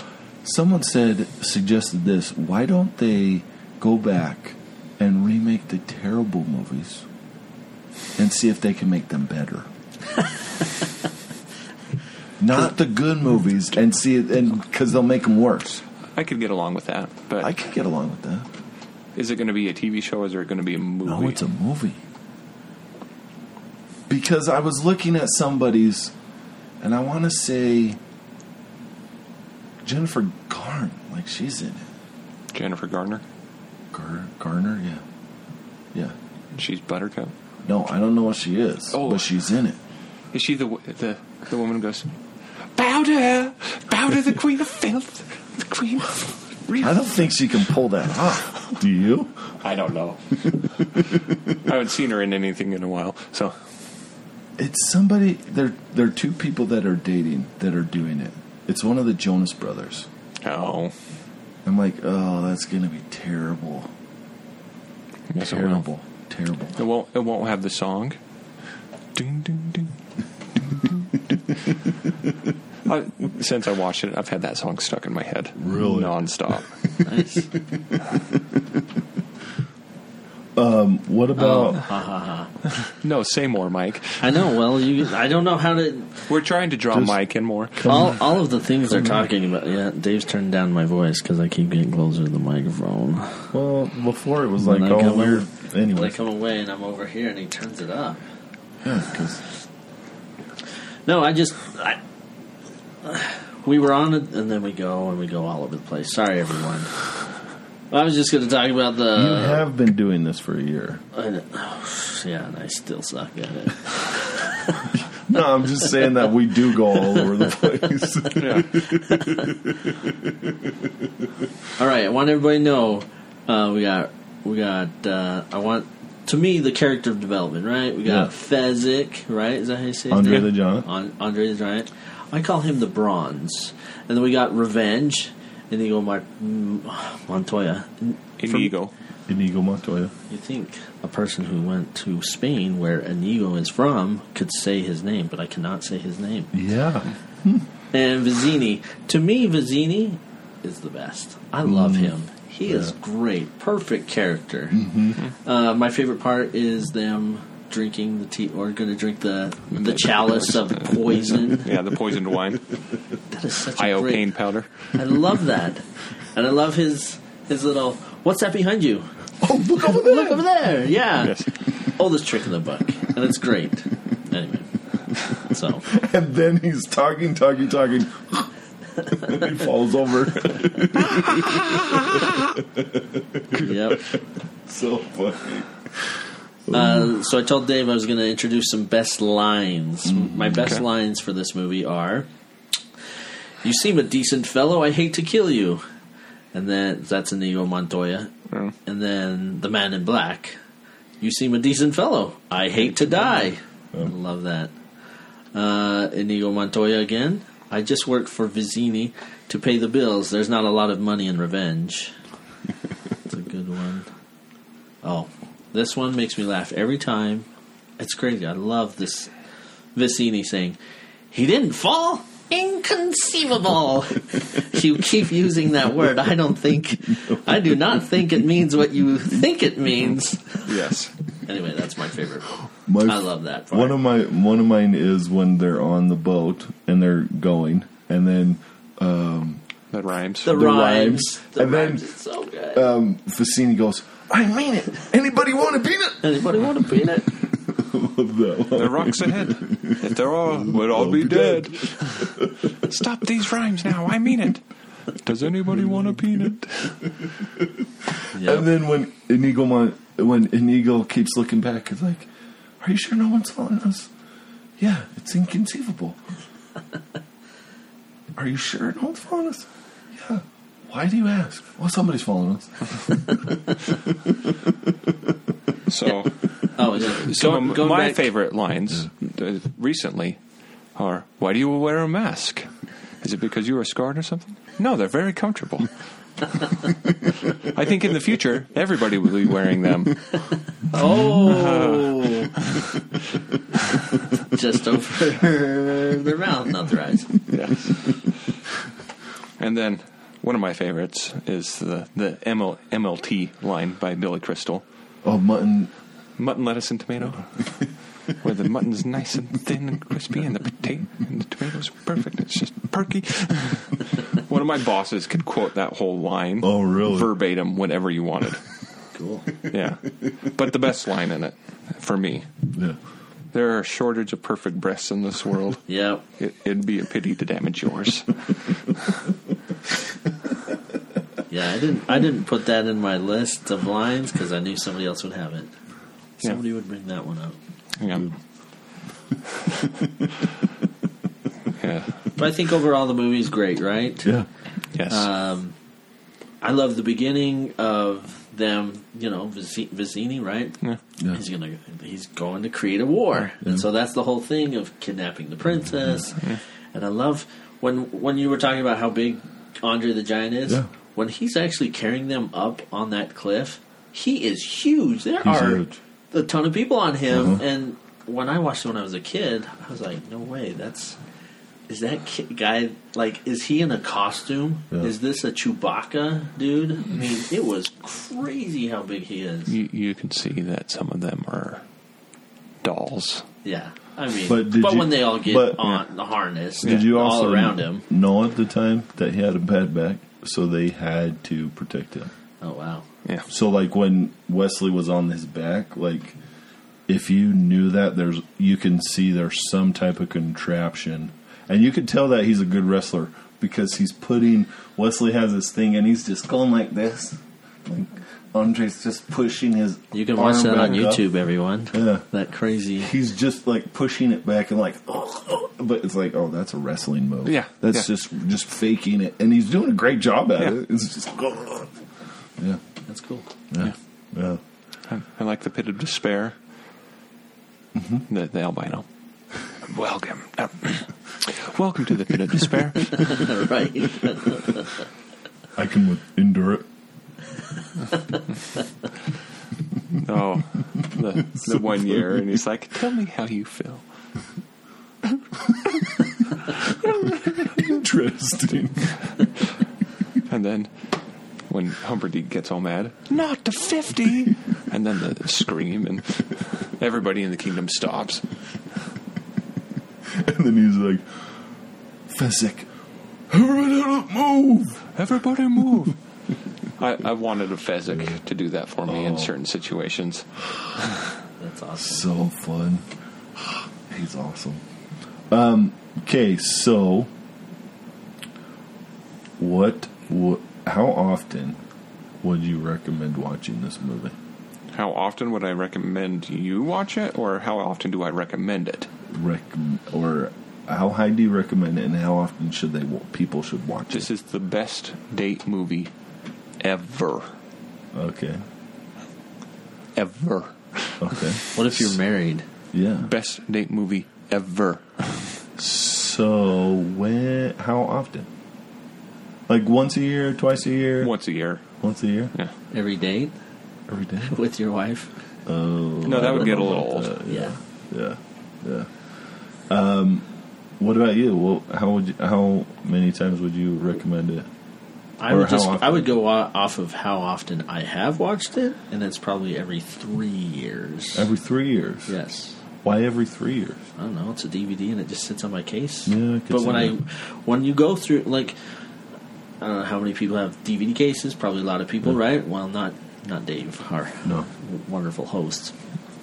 Someone said suggested this, why don't they go back and remake the terrible movies and see if they can make them better? Not the good movies and see it and cuz they'll make them worse. I could get along with that, but I could get along with that. is it going to be a TV show? Or is it going to be a movie? No, it's a movie. Because I was looking at somebody's, and I want to say Jennifer Garn, like she's in it. Jennifer Gardner. Gar- Garner, yeah, yeah. She's Buttercup. No, I don't know what she is, Oh. but she's in it. Is she the w- the the woman who goes, bow to her, bow to the queen of filth, the queen of I real? don't think she can pull that off. Do you? I don't know. I haven't seen her in anything in a while, so It's somebody. There, there are two people that are dating that are doing it. It's one of the Jonas Brothers. oh, I'm like, oh, that's gonna be terrible. yes, it will. terrible, terrible. It won't. It won't have the song. Ding, ding, ding. Ding, ding, ding. I, since I watched it, I've had that song stuck in my head, Really? nonstop. Nice. What Oh, about ha, ha, ha. no, say more, Mike. I know. Well, you. I don't know how to. We're trying to draw Just- Mike in more. All, all of the things they're talking about. Yeah, Dave's turned down my voice because I keep getting closer to the microphone. well before it was like Like, all um, weird anyway They come away and I'm over here and he turns it up. yeah, 'cause- No, I just I, we were on it, and then we go and we go all over the place. Sorry, everyone. I was just going to talk about the. you have been doing this for a year. yeah, and I still suck at it. No, I'm just saying that we do go all over the place. Yeah. all right, I want everybody to know uh, we got we got. Uh, I want to me the character development. Right, we got Yeah. Fezzik. Right, is that how you say his Andre name? the Giant. On, Andre the Giant. I call him the Bronze, and then we got Revenge. Inigo Mar- mm, Montoya. Inigo. Inigo Montoya. You think a person who went to Spain, where Inigo is from, could say his name, but I cannot say his name. Yeah. And Vizzini. To me, Vizzini is the best. I love him. He is great. Perfect character. Uh, my favorite part is them drinking the tea, or going to drink the the chalice of poison. Yeah, the poisoned wine, That is such a high great. octane powder. I love that, and I love his his little. What's that behind you? Oh, look over Look over there. Yeah. Yes. Oldest trick in the book, and it's great. Anyway, so And then he's talking, talking, talking. and he falls over. yep. so funny. Uh, so I told Dave I was going to introduce some best lines. My best Mm, Okay. lines for this movie are: "You seem a decent fellow. I hate to kill you," and then that's Inigo Montoya, Yeah. and then the Man in Black. You seem a decent fellow. I hate to die. Love that. Uh, Inigo Montoya again. I just work for Vizzini to pay the bills. There's not a lot of money in revenge. It's a good one. Oh, this one makes me laugh every time. It's crazy. I love this Vicini saying, "He didn't fall." Inconceivable. you keep using that word. I don't think, I do not think it means what you think it means. Yes. Anyway, that's my favorite. My, I love that. Part. One of my one of mine is when they're on the boat and they're going, and then um, That rhymes. the, the rhymes. rhymes. The And then- rhymes is so good. um, Facini goes, "I mean it. Anybody want a peanut?" Anybody want a peanut? Love that one. The rocks ahead. If there are, we'd all be dead. Stop these rhymes now. I mean it. Does anybody want a peanut? And then when Inigo Mon- when Inigo keeps looking back, it's like, "Are you sure no one's following us?" Yeah, it's inconceivable. Are you sure no one's following us? Yeah. Why do you ask? Well, somebody's following us. So, Oh, yeah. some Go- of going my back- favorite lines uh, recently are Why do you wear a mask? Is it because you were scarred or something? No, they're very comfortable. I think in the future, everybody will be wearing them. Oh, just over their mouth, not their eyes. Yes. and then one of my favorites is the, the ML, MLT line by Billy Crystal. Oh, mutton. mutton, lettuce, and tomato. Where the mutton's nice and thin and crispy, and the potato and the tomatoes are perfect. It's just perky. One of my bosses could quote that whole line. Oh, really? Verbatim, whenever you wanted. Cool. Yeah, but the best line in it for me. Yeah. There are a shortage of perfect breasts in this world. Yep. It, it'd be a pity to damage yours. Yeah, I didn't. I didn't put that in my list of lines because I knew somebody else would have it. Yeah. Somebody would bring that one up. Yeah. yeah. But I think overall the movie's great, right? Yeah. Yes. I love the beginning of them. You know, Viz- Vizzini, right? yeah. Yeah. He's gonna. He's going to create a war, and so that's the whole thing of kidnapping the princess. And I love when when you were talking about how big Andre the Giant is. Yeah. When he's actually carrying them up on that cliff, he is huge. There are huge. a ton of people on him. And when I watched it when I was a kid, I was like, no way, that's. Is that ki- guy like? Is he in a costume? Yeah. Is this a Chewbacca dude? I mean, it was crazy how big he is. You, you can see that some of them are dolls. Yeah, I mean, But but, did you- when they all get but- on the harness, Did you also all around him? know at the time that he had a bad back, so they had to protect him? Oh wow! Yeah. So like when Wesley was on his back, like if you knew that there's you can see there's some type of contraption. And you can tell that he's a good wrestler because he's putting Wesley has this thing and he's just going like this. Like Andre's just pushing his You can watch arm that on back up. YouTube, everyone. Yeah. That crazy. He's just like pushing it back and like oh, oh. but it's like, oh that's a wrestling move. Yeah, That's yeah. just just faking it. And he's doing a great job at Yeah. it. It's just oh. yeah. That's cool. Yeah. Yeah. I, I like the pit of despair. The, the albino. Welcome. uh, welcome to the pit of despair. right. I can endure it. Oh, the, the one year, and he's like, "Tell me how you feel." Interesting. And then, when Humperdinck gets all mad, not to fifty, and then the scream, and everybody in the kingdom stops. And then he's like, Fezzik, everybody move! Everybody move. I, I wanted a Fezzik to do that for me in certain situations. That's awesome. So fun. He's awesome. Um, okay, so what, what, how often would you recommend watching this movie? How often would I recommend you watch it, or how often do I recommend it? Rec- or how high do you recommend it and how often should they, wa- people should watch This it? is the best date movie ever. Okay. Ever. Okay. What if you're married? Yeah. Best date movie ever. So when? How often? Like once a year, twice a year, Once a year. once a year, Yeah. Every date every day. with your wife? No, that would get a little old. Yeah. Uh, Yeah, yeah. Um, what about you? Well, how would you, how many times would you recommend it? I Or would how just. often? I would go o- off of how often I have watched it, and that's probably every three years. Every three years. yes. Why every three years? I don't know. It's a DVD, and it just sits on my case. Yeah, I could but see when I, that. when you go through, like, I don't know how many people have DVD cases. Probably a lot of people, right? Well, not not Dave, our No. wonderful host.